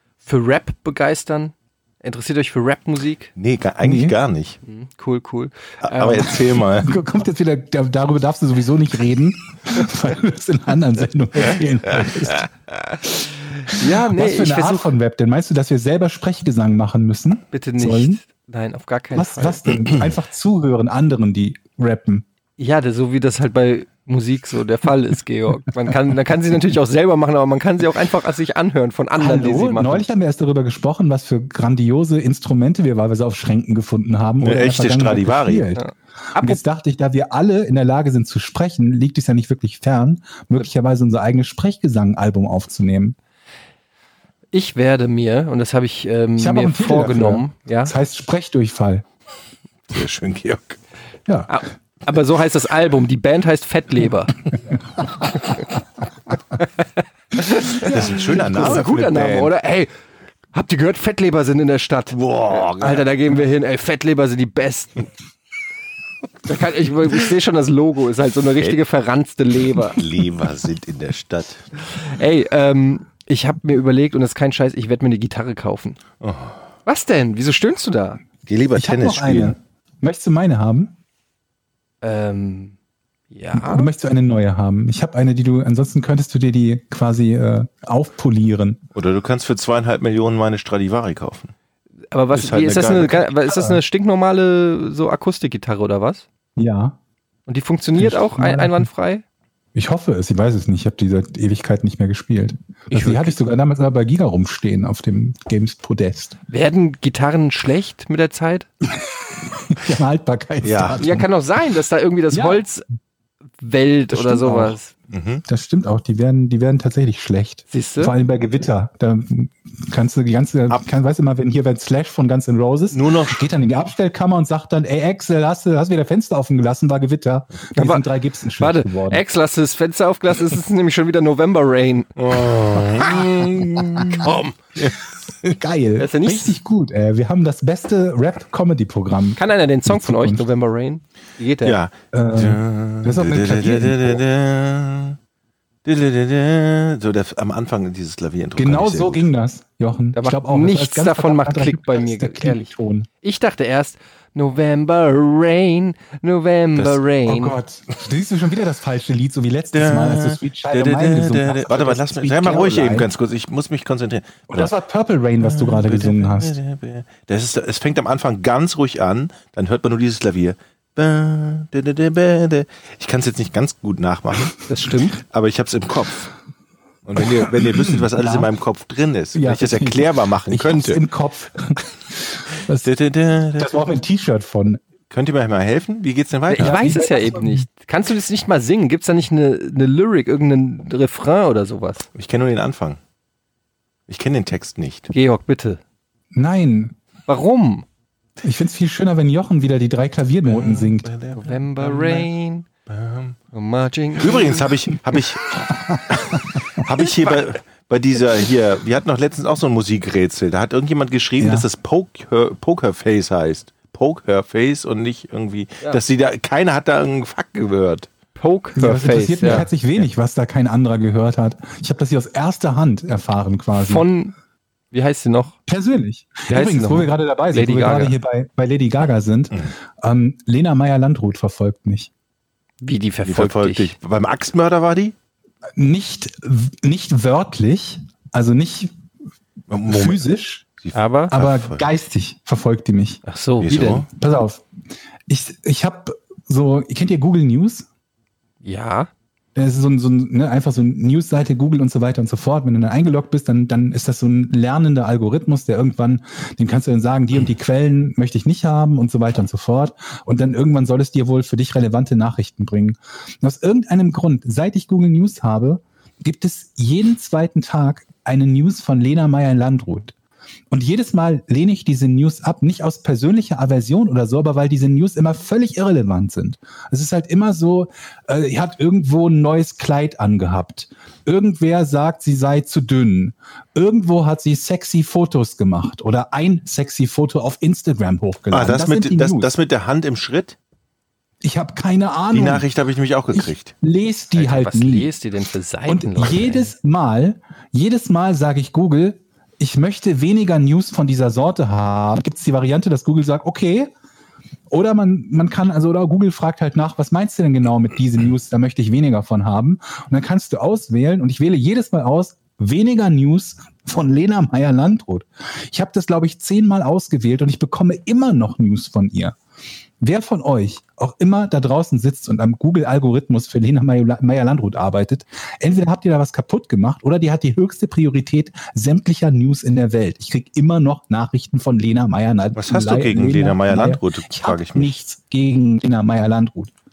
für Rap begeistern? Interessiert euch für Rap-Musik? Nee, gar, eigentlich Nee. gar nicht. Hm, Cool, cool. Ähm. Aber erzähl mal. Kommt jetzt wieder, da- darüber darfst du sowieso nicht reden, weil du das in einer anderen Sendung erzählen wolltest. ja, nee, Was für ich eine Art versuche von Web denn? Meinst du, dass wir selber Sprechgesang machen müssen? bitte nicht. Sollen? Nein, auf gar keinen Was, Fall. was denn? Einfach zuhören anderen, die rappen. Ja, das- so wie das halt bei Musik so der Fall ist, Georg. Man kann, man kann sie natürlich auch selber machen, aber man kann sie auch einfach sich anhören von anderen, die sie Hallo, machen. neulich haben wir erst darüber gesprochen, was für grandiose Instrumente wir wahlweise auf Schränken gefunden haben. oder in der echte Vergangenheit Stradivari. gespielt. Ja. Und jetzt dachte ich, da wir alle in der Lage sind zu sprechen, liegt es ja nicht wirklich fern, möglicherweise unser eigenes Sprechgesang-Album aufzunehmen. Ich werde mir, und das habe ich, ähm, Ich habe auch mir einen Titel vorgenommen, ja. Das heißt Sprechdurchfall. Sehr schön, Georg. Ja. Ah, Aber so heißt das Album. Die Band heißt Fettleber. Das ist ein schöner Name. Das ist ein für guter eine Name, Band. oder? Ey, habt ihr gehört? Fettleber sind in der Stadt. Boah, Alter, da gehen wir hin. Ey, Fettleber sind die Besten. Da kann, ich ich sehe schon das Logo, ist halt so eine richtige verranzte Leber. Lever sind in der Stadt. Ey, ähm, ich habe mir überlegt, und das ist kein Scheiß, ich werde mir eine Gitarre kaufen. Oh. Was denn? Wieso stöhnst du da? Die lieber hab Tennis spielen. Möchtest du meine haben? Ähm, ja. Oder möchtest du eine neue haben? Ich habe eine, die du, ansonsten könntest du dir die quasi äh, aufpolieren. Oder du kannst für zweieinhalb Millionen meine Stradivari kaufen. Aber was, Ist halt wie, ist, eine das eine, geile ge- ist das eine stinknormale so Akustikgitarre oder was? Ja. Und die funktioniert auch ein, einwandfrei? Ich hoffe es, ich weiß es nicht. Ich habe die seit Ewigkeit nicht mehr gespielt. Also, die hatte ich sogar damals aber bei Giga rumstehen auf dem Games Podest. Werden Gitarren schlecht mit der Zeit? Die haben Haltbarkeitsdatum. Ja, kann doch sein, dass da irgendwie das Ja. Holz Welt Das oder stimmt auch. sowas. Das stimmt auch, die werden, die werden tatsächlich schlecht. Siehst du? Vor allem bei Gewitter. Da kannst du die ganze, Ab- kann, weißt du immer, wenn hier wird Slash von Guns N' Roses, Nur noch- geht dann in die Abstellkammer und sagt dann, ey Axel, hast du hast wieder Fenster offen gelassen, war Gewitter. Wir Aber- sind drei Gibson schlecht Warte, geworden. Ex, lass das Fenster aufgelassen, es ist nämlich schon wieder November Rain. Komm. Geil. Das ist ja nicht- Richtig gut, ey. Wir haben das beste Rap-Comedy-Programm. Kann einer den Song von euch, Zukunft. November Rain? Wie geht der? Ja. Ähm, das ist auch mit So, der, am Anfang dieses Klavierintro. Genau fand ich sehr so gut. ging das, Jochen. Da macht glaub das nichts ist ganz davon verdammt macht Klick bei mir, der ehrlich. Klickton. Ich dachte erst, November Rain, November Das- Oh Rain. Gott, siehst du schon wieder das falsche Lied, so wie letztes Da, Mal, als du Sweet da, Child da, O' Mine da, gesungen da, hast. da. Warte mal, lass mich, sei mal ruhig eben ganz kurz. Ich muss mich konzentrieren. Und das war Purple Rain, was du gerade gesungen hast. Das ist, es fängt am Anfang ganz ruhig an, dann hört man nur dieses Klavier. Ich kann es jetzt nicht ganz gut nachmachen, Das stimmt. aber ich habe es im Kopf. Und wenn ihr, wenn ihr wüsstet, was alles in meinem Kopf drin ist, wenn ich das erklärbar machen ich hab's könnte. im Kopf. Das, das Könnt war auch ein T-Shirt von. ihr mir mal helfen? Wie geht's denn Ich weiter? weiß wie es ja das eben nicht. Kannst du das nicht mal singen? Gibt es da nicht eine, eine Lyric, irgendeinen Refrain oder sowas? Ich kenne nur den Anfang. Ich kenne den Text nicht. Georg, bitte. Nein, Warum? ich find's viel schöner, wenn Jochen wieder die drei Klaviernoten singt. November Rain. Marching. Übrigens habe ich, habe ich, habe ich hier bei, bei dieser hier, wir hatten noch letztens auch so ein Musikrätsel. Da hat irgendjemand geschrieben, Ja. dass das Poker, Pokerface heißt. Pokerface und nicht irgendwie, dass sie da, keiner hat da irgendeinen Fakt gehört. Poke Ja, Her das Face. interessiert mich Ja. herzlich wenig, was da kein anderer gehört hat. Ich habe das hier aus erster Hand erfahren quasi. Von, Also wie heißt sie noch? Persönlich. Wie heißt Übrigens, sie wo noch? wir gerade dabei sind, Lady wo wir gerade Gaga. Mhm. hier bei, bei Lady Gaga sind, ähm, Lena Meyer-Landrut verfolgt mich. Wie die Die verfolgt, verfolgt dich. Beim Axtmörder war die? Nicht, nicht wörtlich, also nicht physisch, Aber, aber Verfolgt. geistig verfolgt die mich. ach so, wie Wieso? denn? Pass auf. Ich, ich habe so, kennt ihr Google News? Ja. Das ist so ein, so ein ne, einfach so eine Newsseite, Google und so weiter und so fort. Wenn du dann eingeloggt bist, dann, dann ist das so ein lernender Algorithmus, der irgendwann, dem kannst du dann sagen, die und die Quellen möchte ich nicht haben und so weiter und so fort. Und dann irgendwann soll es dir wohl für dich relevante Nachrichten bringen. Und aus irgendeinem Grund, seit ich Google News habe, gibt es jeden zweiten Tag eine News von Lena Meyer-Landrut. Und jedes Mal lehne ich diese News ab, nicht aus persönlicher Aversion oder so, aber weil diese News immer völlig irrelevant sind. Es ist halt immer so, äh, ihr hat irgendwo ein neues Kleid angehabt. Irgendwer sagt, sie sei zu dünn. Irgendwo hat sie sexy Fotos gemacht oder ein sexy Foto auf Instagram hochgeladen. Ah, das, sind die mit, das, News. das mit der Hand im Schritt? ich habe keine Die Ahnung. Nachricht habe ich nämlich auch gekriegt. Lese die Alter, halt was nie. lest ihr denn für Seiten? Und Leute, jedes Mal, jedes Mal sage ich Google, ich möchte weniger News von dieser Sorte haben. Gibt es die Variante, dass Google sagt, okay, oder man, man kann, also oder Google fragt halt nach, was meinst du denn genau mit diesen News, da möchte ich weniger von haben. Und dann kannst du auswählen und ich wähle jedes Mal aus, weniger News von Lena Meyer-Landrut. Ich habe das, glaube ich, zehnmal ausgewählt und ich bekomme immer noch News von ihr. Wer von euch auch immer da draußen sitzt und am Google-Algorithmus für Lena Meyer- Meyer-Landrut arbeitet, entweder habt ihr da was kaputt gemacht oder die hat die höchste Priorität sämtlicher News in der Welt. Ich kriege immer noch Nachrichten von Lena Meyer-Landrut. Was hast du gegen Lena Meyer-Landrut, Ich frage habe ich mich. nichts gegen Lena Meyer-Landrut.